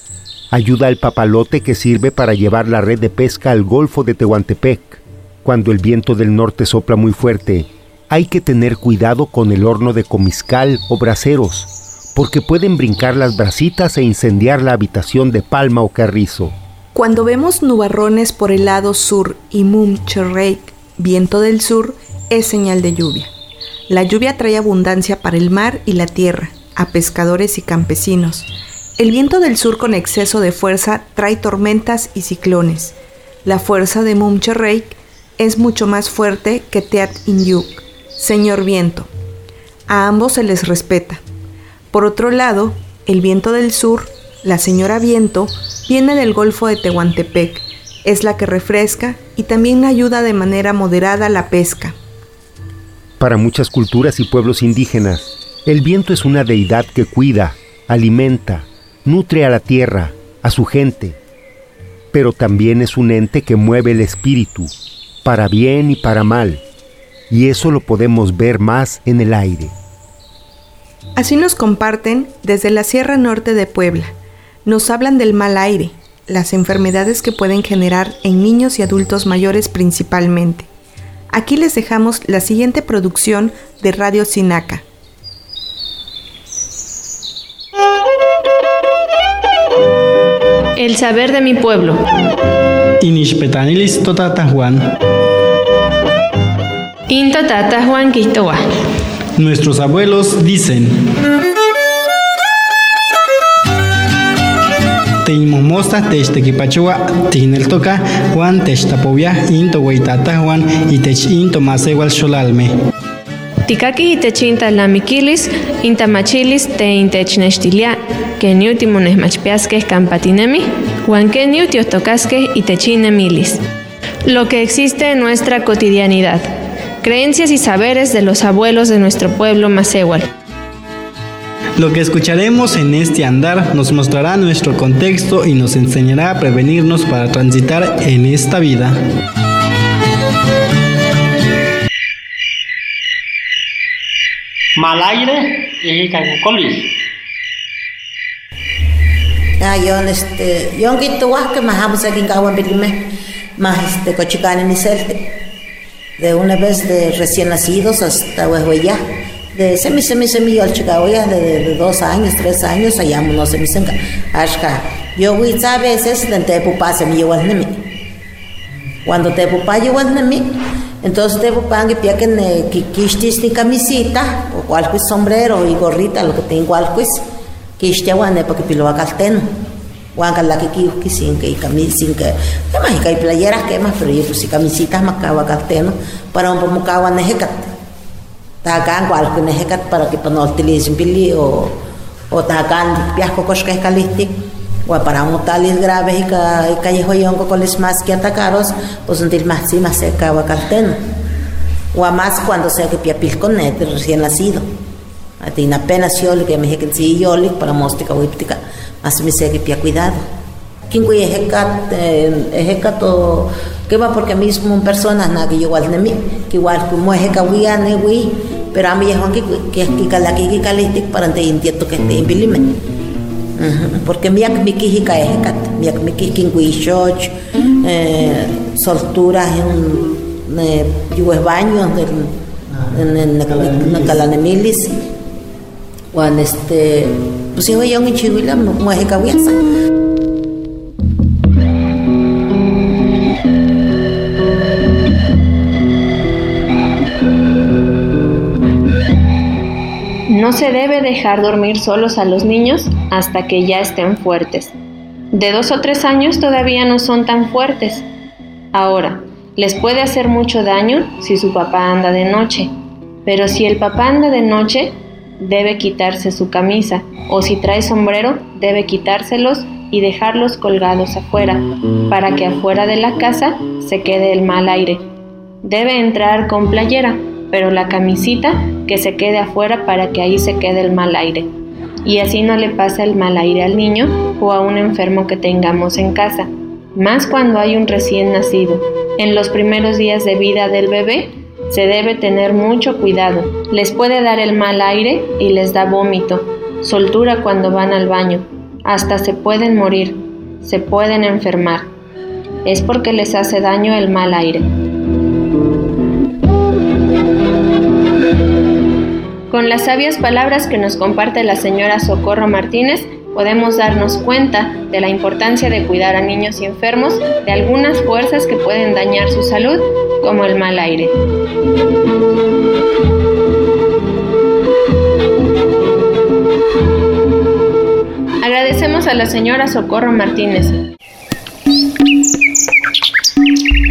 Ayuda al papalote que sirve para llevar la red de pesca al Golfo de Tehuantepec. Cuando el viento del norte sopla muy fuerte, hay que tener cuidado con el horno de comiscal o braseros, porque pueden brincar las brasitas e incendiar la habitación de palma o carrizo. Cuando vemos nubarrones por el lado sur y Mum viento del sur, es señal de lluvia. La lluvia trae abundancia para el mar y la tierra, a pescadores y campesinos. El viento del sur con exceso de fuerza trae tormentas y ciclones. La fuerza de Mum es mucho más fuerte que Teat Inyuk, Señor Viento. A ambos se les respeta. Por otro lado, el viento del sur, la señora Viento, viene del Golfo de Tehuantepec. Es la que refresca y también ayuda de manera moderada la pesca. Para muchas culturas y pueblos indígenas, el viento es una deidad que cuida, alimenta, nutre a la tierra, a su gente, pero también es un ente que mueve el espíritu, para bien y para mal y eso lo podemos ver más en el aire. Así nos comparten desde la Sierra Norte de Puebla. Nos hablan del mal aire, las enfermedades que pueden generar en niños y adultos mayores principalmente. Aquí les dejamos la siguiente producción de Radio Sinaca. El saber de mi pueblo. Juan. Into tata Juan Quistoa. Nuestros abuelos dicen. Teimomosta techtequipachua tinel toca Juan techtapovia into tata Juan y tech into igual xolalme. Tikaki itechinta lamiquilis, intamachilis te intechnextilia, que niútimo nesmachpiasque campatinemi, Juan que niutios tocasque milis. Lo que existe en nuestra cotidianidad creencias y saberes de los abuelos de nuestro pueblo Macehual. Lo que escucharemos en este andar nos mostrará nuestro contexto y nos enseñará a prevenirnos para transitar en esta vida. Malaire y Cacocolis. Ah, yo este, yo quito que más vamos aquí en Caguan más este cochicane ni de una vez de recién nacidos hasta ya de semi semi semi al ya de, de, dos años, tres años, allá no se me senga. Ashka, yo voy a veces de te pupa se me lleva nemi. Cuando te pupa lleva nemi, entonces te pupa que pia que quistis ni camisita o cualquier sombrero y gorrita, lo que tengo quistia guane porque pilo a calteno. Huanca la que sin que camisa sin que además que hay playeras que más pero yo pues si camisitas más cava carteno para un poco cava nejecat tagan cual que nejecat para que no utilicen pili o o tagan piasco cosca escalisti o para un talis graves y que callejoyón con les más que atacaros pues un til más sí más carteno o más cuando sea que pia pil con recién nacido a ti apenas yo que me dije que yo para mostrar que así que pia cuidado. Quien cuya ejecat, ejecat o que va porque mismo personas na que igual de mí, que igual como ejeca ne pero a mí es que que que cala que para te intento que te imbilime. Porque mi ak mi mi ak mi eh solturas en eh yues baños en en en cuando este pues. No se debe dejar dormir solos a los niños hasta que ya estén fuertes. De dos o tres años todavía no son tan fuertes. Ahora, les puede hacer mucho daño si su papá anda de noche, pero si el papá anda de noche, debe quitarse su camisa o si trae sombrero debe quitárselos y dejarlos colgados afuera para que afuera de la casa se quede el mal aire. Debe entrar con playera pero la camisita que se quede afuera para que ahí se quede el mal aire. Y así no le pasa el mal aire al niño o a un enfermo que tengamos en casa, más cuando hay un recién nacido. En los primeros días de vida del bebé se debe tener mucho cuidado. Les puede dar el mal aire y les da vómito, soltura cuando van al baño, hasta se pueden morir, se pueden enfermar. Es porque les hace daño el mal aire. Con las sabias palabras que nos comparte la señora Socorro Martínez, podemos darnos cuenta de la importancia de cuidar a niños y enfermos de algunas fuerzas que pueden dañar su salud, como el mal aire. Agradecemos a la señora Socorro Martínez.